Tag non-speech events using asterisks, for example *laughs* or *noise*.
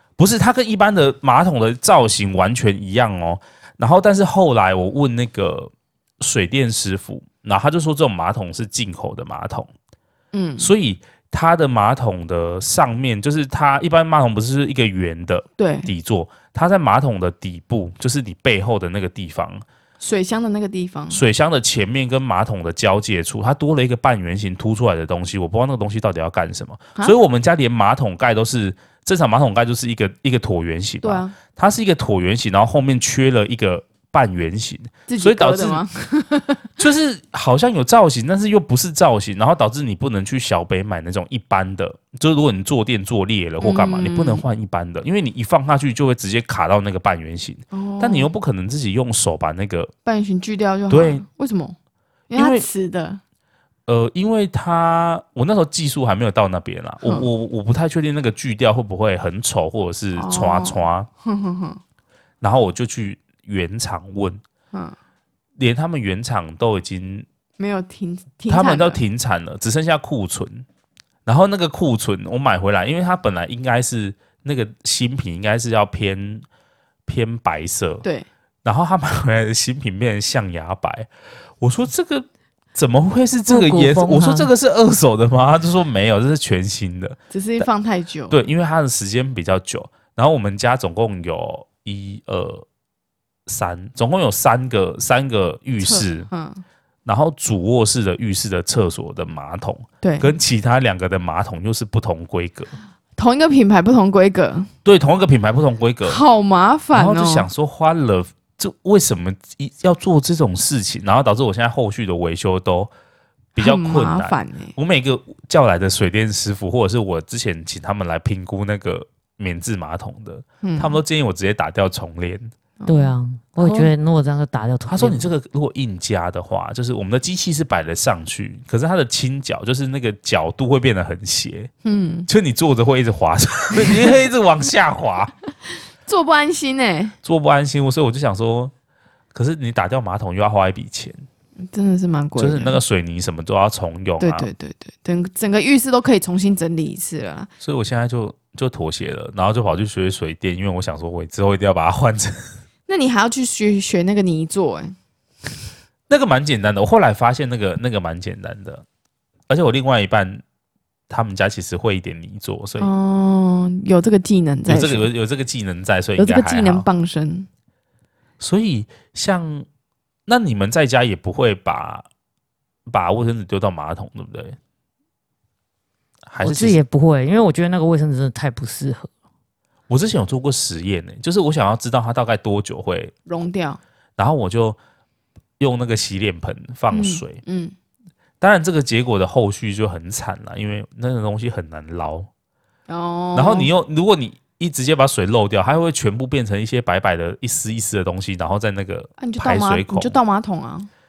不是，它跟一般的马桶的造型完全一样哦。然后，但是后来我问那个水电师傅，然后他就说这种马桶是进口的马桶，嗯，所以它的马桶的上面就是它一般马桶不是一个圆的对，底座，它在马桶的底部，就是你背后的那个地方，水箱的那个地方，水箱的前面跟马桶的交界处，它多了一个半圆形凸出来的东西，我不知道那个东西到底要干什么。啊所以我们家连马桶盖都是正常马桶盖就是一个一个椭圆形嘛，对啊，它是一个椭圆形，然后后面缺了一个半圆形，自己所以导割的致吗？就是好像有造型，但是又不是造型，然后导致你不能去小北买那种一般的，就是如果你坐垫坐裂了或干嘛，嗯你不能换一般的，因为你一放下去就会直接卡到那个半圆形，哦但你又不可能自己用手把那个。半圆形锯掉就好。对，为什么？因因为为它瓷的， *laughs* 呃，因为它我那时候技术还没有到那边啦，我嗯我我不太确定那个锯掉会不会很丑或者是哦刷刷，哼哼哼，然后我就去原厂问，嗯，连他们原厂都已经没有停停，他们都，停产了，只剩下库存。然后那个库存我买回来，因为它本来应该是那个新品应该是要偏偏白色，对，然后他买回来的新品变成象牙白。我说这个怎么会是这个复古颜色？风啊我说哈这个是二手的吗？他就说没有，这是全新的。嗯只是放太久。，对，因为它的时间比较久。然后我们家总共有一二三，总共有三个三个浴室，嗯，然后主卧室的浴室的厕所的马桶对，跟其他两个的马桶又是不同规格，同一个品牌不同规格，对，同一个品牌不同规格，好麻然烦后哦。就想说花了这为什么一要做这种事情，然后导致我现在后续的维修都比较很困麻难。烦哎。我每个叫来的水电师傅，或者是我之前请他们来评估那个免治马桶的，嗯他们都建议我直接打掉重练。对，啊，我也觉得如果这样就打掉头。哦他说：“你这个如果硬加的话，就是我们的机器是摆得上去，可是它的倾角就是那个角度会变得很斜，嗯，就你坐着会一直 *laughs* 滑，你会一直往下滑，坐不安心哎，坐不安心。所以我就想说，可是你打掉马桶又要花一笔钱，真的是蛮贵就的。是那个水泥什么都要重用啊。对对对对，整整个浴室都可以重新整理一次了啦。所以我现在就就妥协了，然后就跑去学水电，因为我想说，我之后一定要把它换成那你还要去学学那个泥做哎、那个蛮简单的。我后来发现那个那个蛮简单的，而且我另外一半他们家其实会一点泥做，所以哦，有这个技能在有是这不个是，有有这个技能在，所以有应这该个还技能好傍身。所以像那你们在家也不会把把卫生纸丢到马桶，对不对？还我是自其己实也不会，因为我觉得那个卫生纸真的太不适合。我之前有做过实验呢、就是我想要知道它大概多久会，融掉然后我就用那个洗脸盆放水。，嗯，当然，这个结果的后续就很惨了，因为那个东西很难捞。嗯哦，然后你又如果你一直接把水漏掉，它会全部变成一些白白的一丝一丝的东西，然后在那个啊，你就倒排马，水你孔就倒马桶啊，